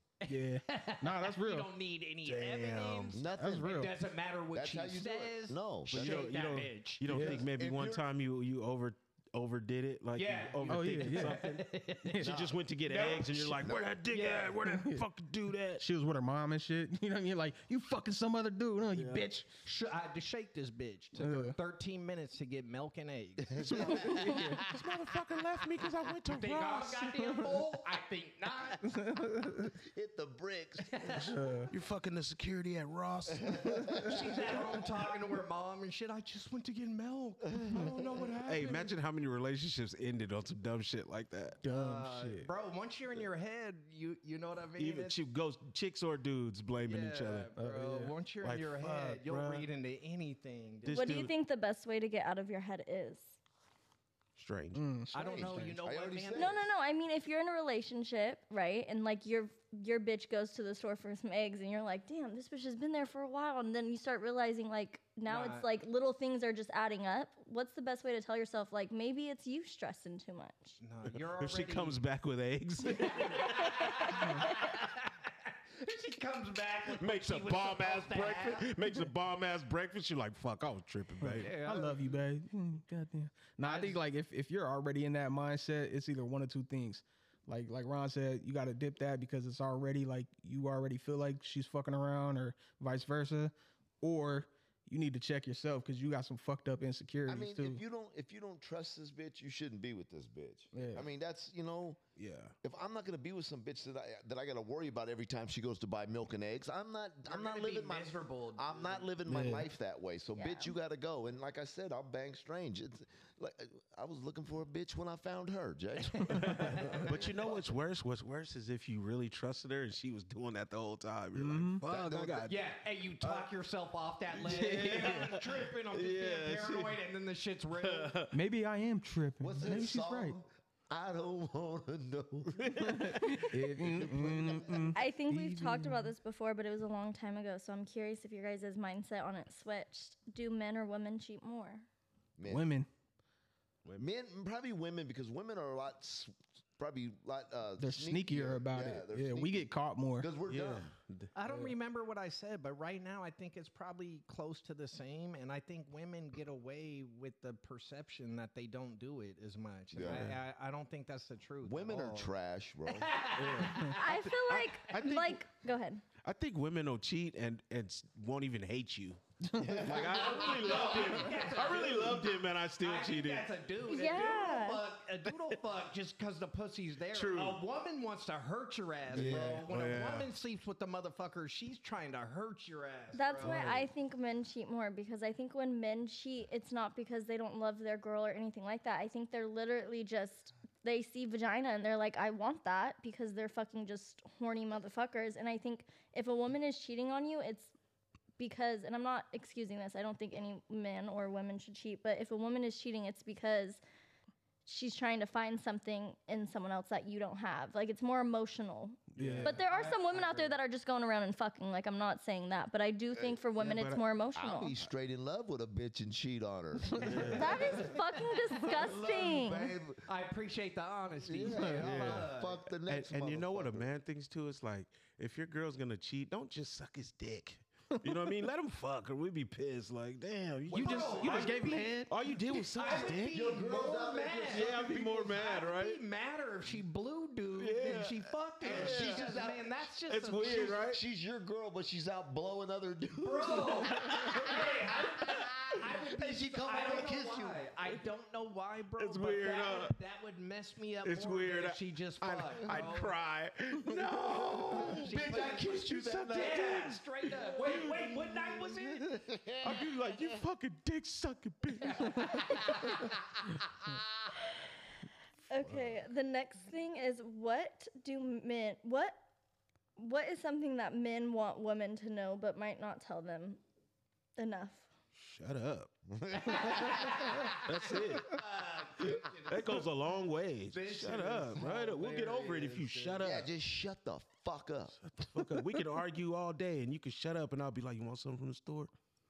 Yeah. Nah, that's You real. don't need any Damn. evidence. Nothing. real. It doesn't matter what That's she how you do it. says. No, shake But you don't- you that don't- bitch. You don't Yeah. think maybe If one you're- time you you over overdid it? Like Yeah. you Oh, yeah, overthinking yeah. something? She Nah. just went to get No. eggs and you're like, where that dick Yeah. at? Where Yeah. that fucking dude at? She was with her mom and shit. You know what I mean? Like, you fucking some other dude, huh, you Yeah. bitch. Sh- I had to shake this bitch. Took her Yeah. 13 minutes to get milk and eggs. This motherfucker left me because I went to think I'm a goddamn fool? I think not. Hit the bricks. Uh, You're fucking the security at Ross. She's at home talking to her mom and shit. I just went to get milk. I don't know what happened. hey, imagine how many relationships ended on some dumb shit like that. dumb Uh, shit. Bro, once you're in your head, you you know what I mean? Even It's- two ghost chicks or dudes blaming each other. Oh, Yeah, Bro, yeah. once you're Like, in your fuck, head, you'll bruh. read into anything. dude. This What do you dude- think the best way to get out of your head is? Strange. Mm. I don't know. You Strange. know I what, already man? said. No, no, no. I mean, if you're in a relationship, right, and like your your bitch goes to the store for some eggs, and you're like, damn, this bitch has been there for a while, and then you start realizing like now Right. it's like little things are just adding up. What's the best way to tell yourself like maybe it's you stressing too much? No, you're already. If she comes back with eggs, if she comes back, with what makes she a was bomb ass supposed to have. breakfast, makes a bomb ass breakfast, you're like, fuck, I was tripping, baby. Yeah, I love you, babe. Mm, Goddamn. Nah, I think like if, if you're already in that mindset, it's either one or two things. Like like Ron said, you gotta dip that because it's already like you already feel like she's fucking around or vice versa. Or you need to check yourself because you got some fucked up I insecurities mean, too. if you don't if you don't trust this bitch, you shouldn't be with this bitch. Yeah. I mean, that's you know, Yeah. If I'm not gonna be with some bitch that I that I gotta worry about every time she goes to buy milk and eggs, I'm not I'm You're not gonna be living my miserable. I'm dude. not living my Yeah. life that way. So, Yeah. bitch, you gotta go. And like I said, I'll bang strange. It's like I was looking for a bitch when I found her, Jay. but you know what's worse? What's worse is if you really trusted her and she was doing that the whole time. You're Mm-hmm. Mhm. like, fuck, I got Yeah, hey, you talk yourself off that ledge. I'm tripping, I'm just Uh, Yeah, being shit. paranoid, and then the shit's real. Maybe I am tripping. What's Maybe that she's right. song? I don't wanna know. If- mm, mm, mm. I think we've talked about this before, but it was a long time ago. So I'm curious if your guys' mindset on it switched. Do men or women cheat more? Man, Women, men, probably women because women are a lot, s- probably a lot. Uh, they're sneakier about it. Yeah, we get caught more. because we're Yeah. done. I don't remember what I said, but right now I think it's probably close to the same. And I think women get away with the perception that they don't do it as much. And Yeah. I, I, I don't think that's the truth. at Women Oh. are all. trash, bro. I feel like, I think- like, go ahead. I think women will cheat and and s- won't even hate you. like I, I really loved him. I really loved him, and I still I think cheated. that's a dude. Yeah. A doodle fuck, a doodle fuck just because the pussy's there. True. A woman wants to hurt your ass, Yeah. bro. When a Yeah. woman sleeps with the motherfucker, she's trying to hurt your ass. That's bro. why I think men cheat more because I think when men cheat, it's not because they don't love their girl or anything like that. I think they're literally just they see vagina and they're like, I want that because they're fucking just horny motherfuckers. And I think if a woman is cheating on you, it's because, and I'm not excusing this, I don't think any men or women should cheat, but if a woman is cheating, it's because she's trying to find something in someone else that you don't have. Like it's more emotional Yeah. but there are I- some women I out there agree. that are just going around and fucking. Like I'm not saying that, but I do think for women but it's I- more I'll emotional. be straight in love with a bitch and cheat on her. that is fucking disgusting. Babe, I appreciate the honesty. uh, yeah, man. Yeah. Fuck. fuck the and, next and you know what a motherfucker. man thinks too? It's like if your girl's gonna cheat, don't just suck his dick. You know what I mean? Let him fuck, or we'd be pissed. Like, damn, you, You just you just gave him head. all you did was suck his would dick. be Your girl's more out there mad. just Yeah, I'd be more mad, I'd right? be madder if she blew dude Yeah. than she fucked him. Yeah. She's just man, that's just It's a- weird, she's- right? She's your girl, but she's out blowing other dudes. Bro, hey, I, I would be, And she come I over don't and know kiss you. why. I don't know why, bro. It's but weird, That, huh? would, that would mess me up. It's more than weird. If she just I'd, fucked. I'd bro. cry. No, She bitch, I fucking- kissed you that night. Yeah, straight up. Wait, wait, what night was it? I'd be like, you fucking dick sucking bitch. Okay, the next thing is what do men what what is something that men want women to know but might not tell them enough? Shut up. That's it. That goes a long way. Uh, This Shut is up, right? We'll get over it if you shut Yeah, up. just shut the fuck up. Fuck up. We could argue all day, and you could shut up, and I'll be like, "You want something from the store?"